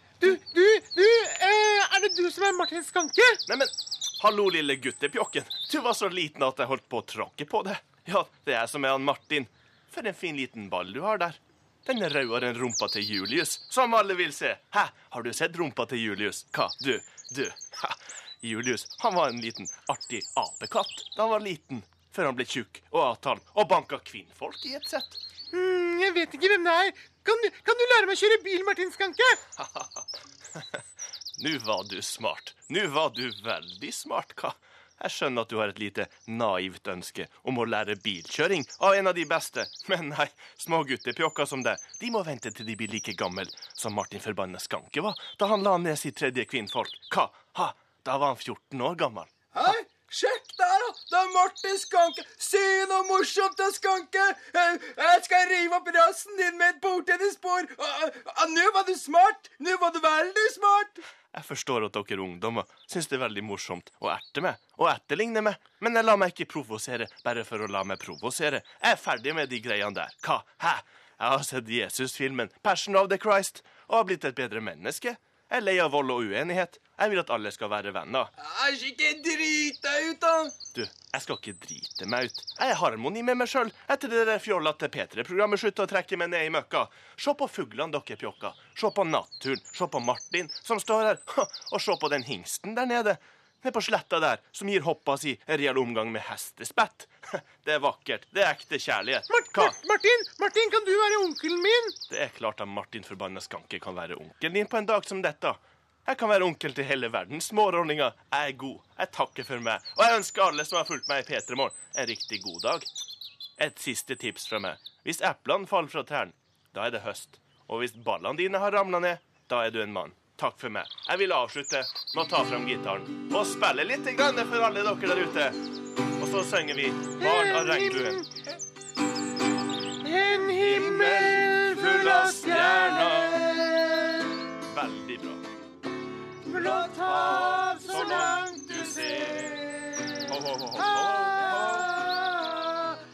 Du, du, du! Eh, er det du som er Martin Skanke? Neimen, hallo, lille guttepjokken. Du var så liten at jeg holdt på å tråkke på deg. Ja, det er jeg som er han Martin. For en fin liten ball du har der. Den er rødere enn rumpa til Julius, som alle vil se. Hæ, har du sett rumpa til Julius? Hva, du, du. Ha. Julius, han var en liten artig apekatt da han var liten. Før han ble tjukk og avtalen og banka kvinnfolk i et sett. Hmm, jeg vet ikke hvem det er. Kan du, kan du lære meg å kjøre bil, Martin Skanke? Nå var du smart. Nå var du veldig smart, hva? Jeg skjønner at du har et lite naivt ønske om å lære bilkjøring av en av de beste, men nei, små guttepjokker som deg, de må vente til de blir like gammel som Martin forbanna Skanke var da han la ned sitt tredje kvinnfolk. Hva? Ha? Da var han 14 år gammel. Hei, sjekk der, da! Det er Martin Skanke! Si noe morsomt til Skanke! Eh, Jeg skal rive opp rassen din med et bordtennisbord! Ah, ah, ah, Nå var du smart! Nå var du veldig smart! Jeg forstår at dere ungdommer syns det er veldig morsomt å erte meg og etterligne meg, men jeg lar meg ikke provosere bare for å la meg provosere. Jeg er ferdig med de greiene der. Hva? Hæ? Jeg har sett Jesus-filmen 'Passion of the Christ' og har blitt et bedre menneske. Jeg er lei av vold og uenighet. Jeg vil at alle skal være venner. Er ikke drit deg ut, da! Du, jeg skal ikke drite meg ut. Jeg er i harmoni med meg sjøl etter det der fjollete P3-programmet slutta å trekke meg ned i møkka. Se på fuglene, dere pjokker. Se på naturen. Se på Martin som står her. Ha, Og se på den hingsten der nede. Nede på sletta der, som gir hoppa si en reell omgang med hestespett. Det er vakkert. Det er ekte kjærlighet. Mart Hva? Mart Martin, Martin, kan du være onkelen min? Det er klart at Martin forbanna Skanke kan være onkelen din på en dag som dette. Jeg kan være onkel til hele verden. Smårollinger, jeg er god. Jeg takker for meg. Og jeg ønsker alle som har fulgt meg i P3 Morgen, en riktig god dag. Et siste tips fra meg. Hvis eplene faller fra trærne, da er det høst. Og hvis ballene dine har ramla ned, da er du en mann. Takk for meg. Jeg vil avslutte med å ta fram gitaren og spille litt grann for alle dere der ute. Og så synger vi 'Barn av regnbuen'. En himmel full av stjerner, Veldig bra. blått hav så langt du ser. Ho, ho, ho, ho, Ah,